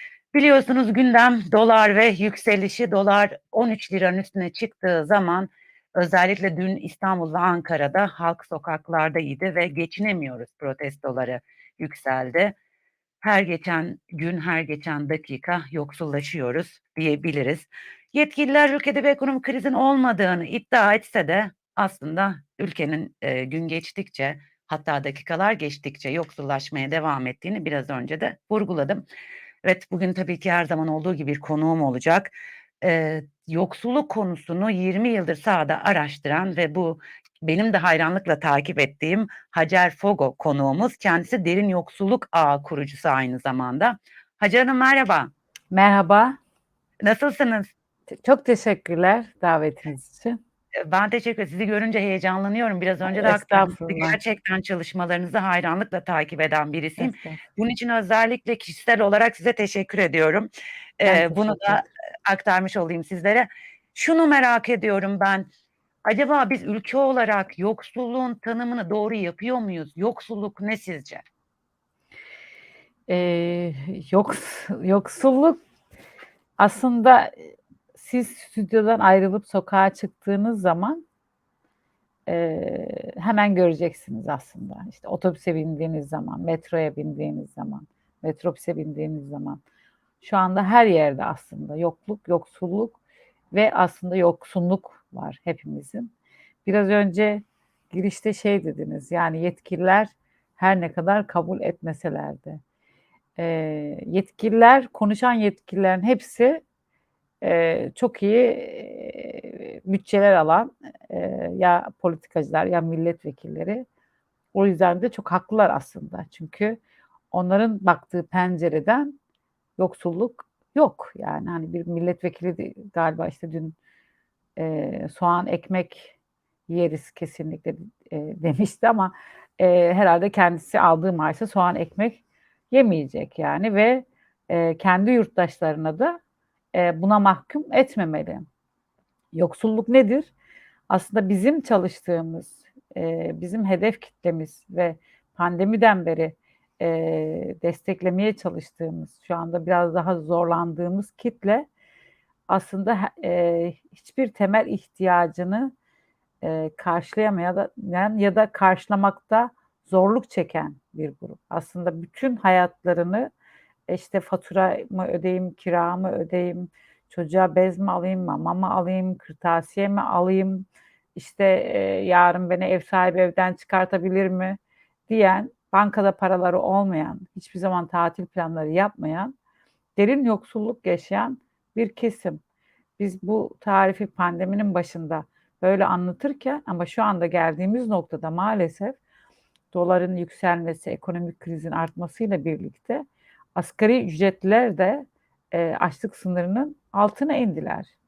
Biliyorsunuz gündem dolar ve yükselişi dolar 13 liranın üstüne çıktığı zaman özellikle dün İstanbul ve Ankara'da halk sokaklardaydı ve geçinemiyoruz protestoları yükseldi. Her geçen gün, her geçen dakika yoksullaşıyoruz diyebiliriz. Yetkililer ülkede bir ekonomik krizin olmadığını iddia etse de aslında ülkenin, eee, gün geçtikçe hatta dakikalar geçtikçe yoksullaşmaya devam ettiğini biraz önce de vurguladım. Evet, bugün tabii ki her zaman olduğu gibi bir konuğum olacak. Eee, yoksulluk konusunu 20 yıldır sahada araştıran ve bu benim de hayranlıkla takip ettiğim Hacer Fogo konuğumuz. Kendisi Derin Yoksulluk Ağı kurucusu aynı zamanda. Hacer Hanım merhaba. Merhaba. Nasılsınız? Çok teşekkürler davetiniz için. Eee, ben teşekkür Sizi görünce heyecanlanıyorum. Biraz önce de aktardım. Sizi Estağfurullah. gerçekten çalışmalarınızı hayranlıkla takip eden birisiyim. Estağfurullah. Bunun için özellikle kişisel olarak size teşekkür ediyorum. Ben Eee, bunu teşekkür da, ederim. aktarmış olayım sizlere. Şunu merak ediyorum ben, acaba biz ülke olarak yoksulluğun tanımını doğru yapıyor muyuz? Yoksulluk ne sizce? Eee, yoks yoksulluk aslında, siz stüdyodan ayrılıp sokağa çıktığınız zaman eee, hemen göreceksiniz aslında. İşte otobüse bindiğiniz zaman, metroya bindiğiniz zaman, metrobüse bindiğiniz zaman şu anda her yerde aslında yokluk, yoksulluk ve aslında yoksunluk var hepimizin. Biraz önce girişte şey dediniz, yani yetkililer her ne kadar kabul etmeseler de. Eee, yetkililer, konuşan yetkililerin hepsi, eee, çok iyi, eee, bütçeler alan, eee, ya politikacılar ya milletvekilleri. O yüzden de çok haklılar aslında. Çünkü onların baktığı pencereden yoksulluk yok. Yani, hani, bir milletvekili galiba, işte, dün, eee, "Soğan, ekmek yeriz kesinlikle." eee, demişti ama, eee, herhâlde kendisi aldığı maaşla soğan, ekmek yemeyecek yani ve, eee, kendi yurttaşlarına da, eee, buna mahkum etmemeli. Yoksulluk nedir? Aslında bizim çalıştığımız, eee, bizim hedef kitlemiz ve pandemiden beri, eee, desteklemeye çalıştığımız, şu anda biraz daha zorlandığımız kitle aslında hiçbir temel ihtiyacını, eee, karşılayamayan ya da karşılamakta zorluk çeken bir grup. Aslında bütün hayatlarını, işte, fatura mı ödeyeyim, kira mı ödeyeyim, çocuğa bez mi alayım, mama mı alayım, kırtasiye mi alayım, işte, eee, yarın beni ev sahibi evden çıkartabilir mi diyen, bankada paraları olmayan, hiçbir zaman tatil planları yapmayan, derin yoksulluk yaşayan bir kesim. Biz bu tarifi pandeminin başında böyle anlatırken ama şu anda geldiğimiz noktada maalesef doların yükselmesi, ekonomik krizin artmasıyla birlikte asgari ücretliler de, eee, açlık sınırının altına indiler.